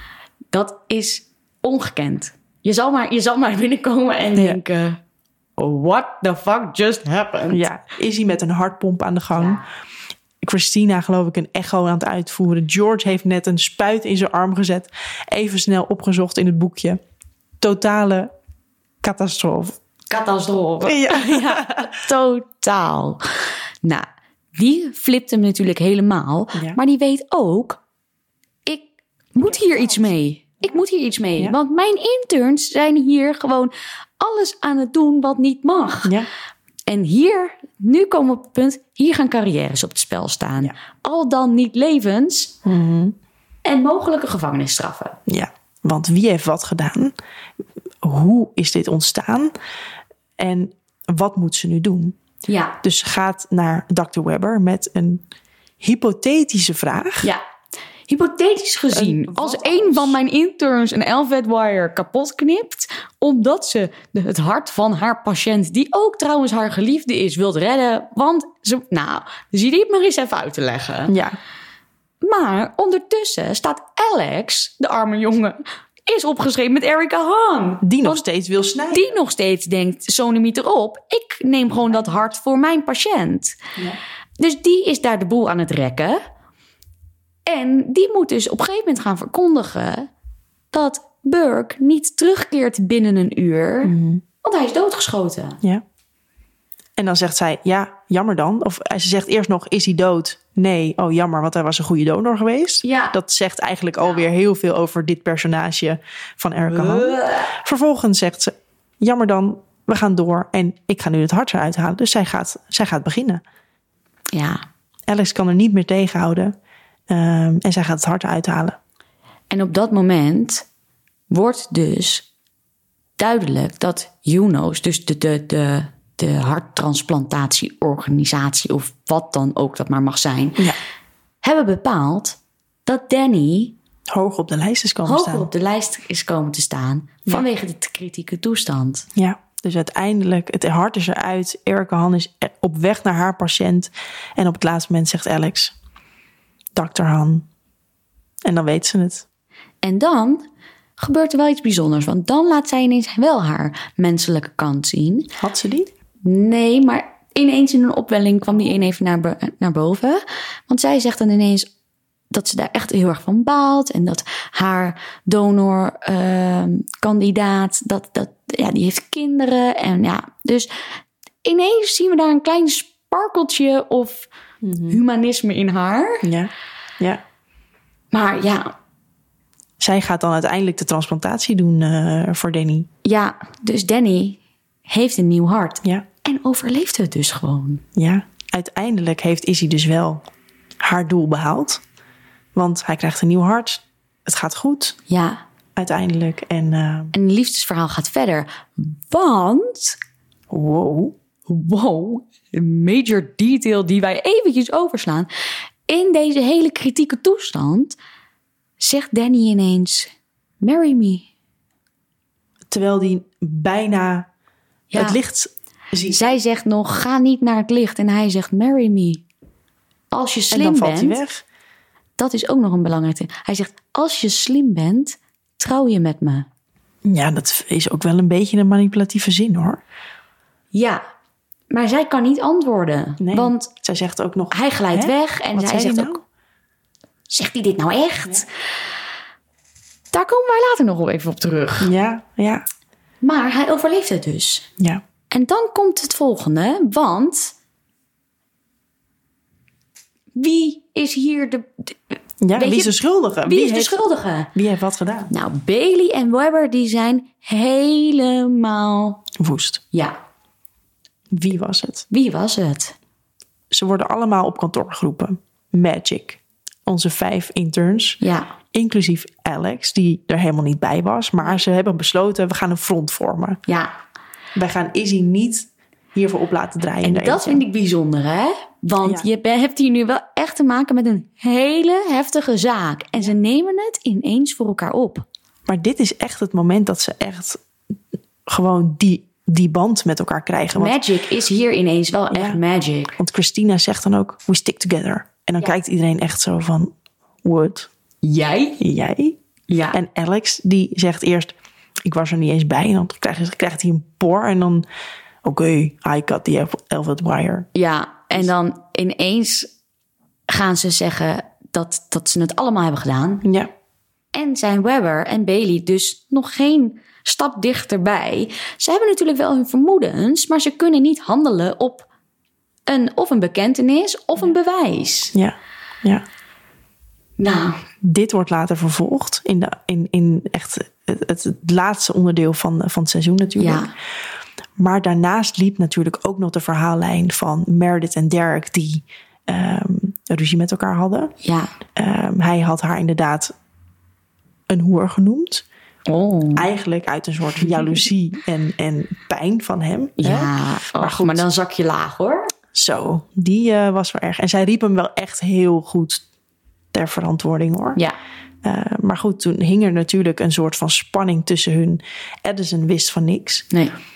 Dat is ongekend. Je zal maar, je zal maar binnenkomen en denken... What the fuck just happened? ja, is hij met een hartpomp aan de gang. Christina, geloof ik, een echo aan het uitvoeren. George heeft net een spuit in zijn arm gezet. Even snel opgezocht in het boekje. Totale catastrofe. Catastrofe. Ja. Totaal. Nou, die flipt hem natuurlijk helemaal. Ja. Maar die weet ook, ik moet hier iets mee. Ik moet hier iets mee. Ja. Want mijn interns zijn hier gewoon alles aan het doen wat niet mag. Ja. En hier, nu komen we op het punt, hier gaan carrières op het spel staan. Ja. Al dan niet levens en mogelijke gevangenisstraffen. ja, want wie heeft wat gedaan? Hoe is dit ontstaan? En wat moet ze nu doen? Ja, Dus ze gaat naar Dr. Webber met een hypothetische vraag. ja. Hypothetisch gezien, als een van mijn interns een Elvet wire kapot knipt, omdat ze de- het hart van haar patiënt, die ook trouwens haar geliefde is, wilt redden. Want ze, nou, zie die het maar eens even uit te leggen. Ja, Maar ondertussen staat Alex, de arme jongen, is opgeschreven met Erica Hahn. die nog steeds wil snijden. die nog steeds denkt, sonomiet erop, ik neem gewoon dat hart voor mijn patiënt. Dus die is daar de boel aan het rekken. En die moet dus op een gegeven moment gaan verkondigen dat Burke niet terugkeert binnen een uur, want hij is doodgeschoten. Ja. En dan zegt zij, ja, jammer dan. Of ze zegt eerst nog, is hij dood? Nee, oh jammer, want hij was een goede donor geweest. Ja. Dat zegt eigenlijk alweer heel veel over dit personage van Erica Hahn. Vervolgens zegt ze, jammer dan, we gaan door. En ik ga nu het hart eruit halen. Dus zij gaat, zij gaat beginnen. Ja. Alex kan er niet meer tegenhouden. Ehm, en zij gaat het hart uithalen. En op dat moment wordt dus duidelijk dat Juno's, dus de, de, de, de harttransplantatieorganisatie of wat dan ook dat maar mag zijn, Ja. hebben bepaald dat Danny Hoog op de lijst is komen hoger staan. op de lijst is komen te staan vanwege de te- kritieke toestand. Ja, dus uiteindelijk, het hart is eruit. Erica Han is e- op weg naar haar patiënt. En op het laatste moment zegt Alex, dokter Han. En dan weet ze het. En dan gebeurt er wel iets bijzonders, want dan laat zij ineens wel haar menselijke kant zien. Had ze die? Nee, maar ineens in een opwelling kwam die een even naar, bo- naar boven. Want zij zegt dan ineens dat ze daar echt heel erg van baalt. En dat haar donorkandidaat, dat, dat, ja, die heeft kinderen. En ja, dus ineens zien we daar een klein sparkeltje of humanisme in haar. Ja. ja. Maar ja, Zij gaat dan uiteindelijk de transplantatie doen eh, voor Danny. ja, dus Danny heeft een nieuw hart. Ja. En overleeft het dus gewoon. Ja. Uiteindelijk heeft Izzy dus wel haar doel behaald. Want hij krijgt een nieuw hart. Het gaat goed Ja, uiteindelijk. En eh, en het liefdesverhaal gaat verder. Want, wow. wow, een major detail die wij eventjes overslaan. In deze hele kritieke toestand zegt Danny ineens, marry me. Terwijl die bijna Ja. het licht ziet. Zij zegt nog, ga niet naar het licht. En hij zegt, marry me. Als je slim en dan valt bent, hij weg. dat is ook nog een belangrijke. Hij zegt, als je slim bent, trouw je met me. Ja, dat is ook wel een beetje een manipulatieve zin hoor. Ja, maar zij kan niet antwoorden. Want zij zegt ook nog. hij glijdt Hè? weg en Wat zij zei hij zegt nou? ook... Zegt hij dit nou echt? Daar komen wij later nog wel even op terug. Ja, ja, Maar hij overleeft het dus. ja. En dan komt het volgende, want... Wie is hier de, de- ja Weet wie is je- de schuldige? Nou, wie is de heeft, schuldige? Wie heeft wat gedaan? Nou, Bailey en Webber die zijn helemaal... Woest. Ja, Wie was het? wie was het? Ze worden allemaal op kantoor geroepen. Magic. Onze vijf interns. Ja, Inclusief Alex, die er helemaal niet bij was. Maar ze hebben besloten, we gaan een front vormen. ja. Wij gaan Izzy niet hiervoor op laten draaien. En dat vind ik bijzonder, hè? Want Ja. je be- hebt hier nu wel echt te maken met een hele heftige zaak. En ze nemen het ineens voor elkaar op. Maar dit is echt het moment dat ze echt gewoon die, die band met elkaar krijgen. Want, Magic is hier ineens wel echt magic. want Christina zegt dan ook, we stick together. En dan kijkt iedereen echt zo van, what, Jij? jij? Ja. En Alex die zegt eerst, ik was er niet eens bij. En dan krijgt, krijgt hij een por en dan, oké, I cut the Elf- velvet wire. Ja, en dan ineens gaan ze zeggen dat, dat ze het allemaal hebben gedaan. Ja, En zijn Webber en Bailey dus nog geen stap dichterbij. Ze hebben natuurlijk wel hun vermoedens, maar ze kunnen niet handelen op een, of een bekentenis of een bewijs. ja, ja. Nou, dit wordt later vervolgd in, de, in, in echt het, het, het laatste onderdeel van, van het seizoen natuurlijk. ja. Maar daarnaast liep natuurlijk ook nog de verhaallijn van Meredith en Derek die ehm, ruzie met elkaar hadden. Ja. Ehm, hij had haar inderdaad een hoer genoemd. Oh. Eigenlijk uit een soort jaloezie en, en pijn van hem. hè? Ja, maar, goed. maar dan zak je laag hoor. Zo, die eh, was wel erg. En zij riep hem wel echt heel goed ter verantwoording hoor. Ja, Eh, maar goed, toen hing er natuurlijk een soort van spanning tussen hun. Edison wist van niks. nee.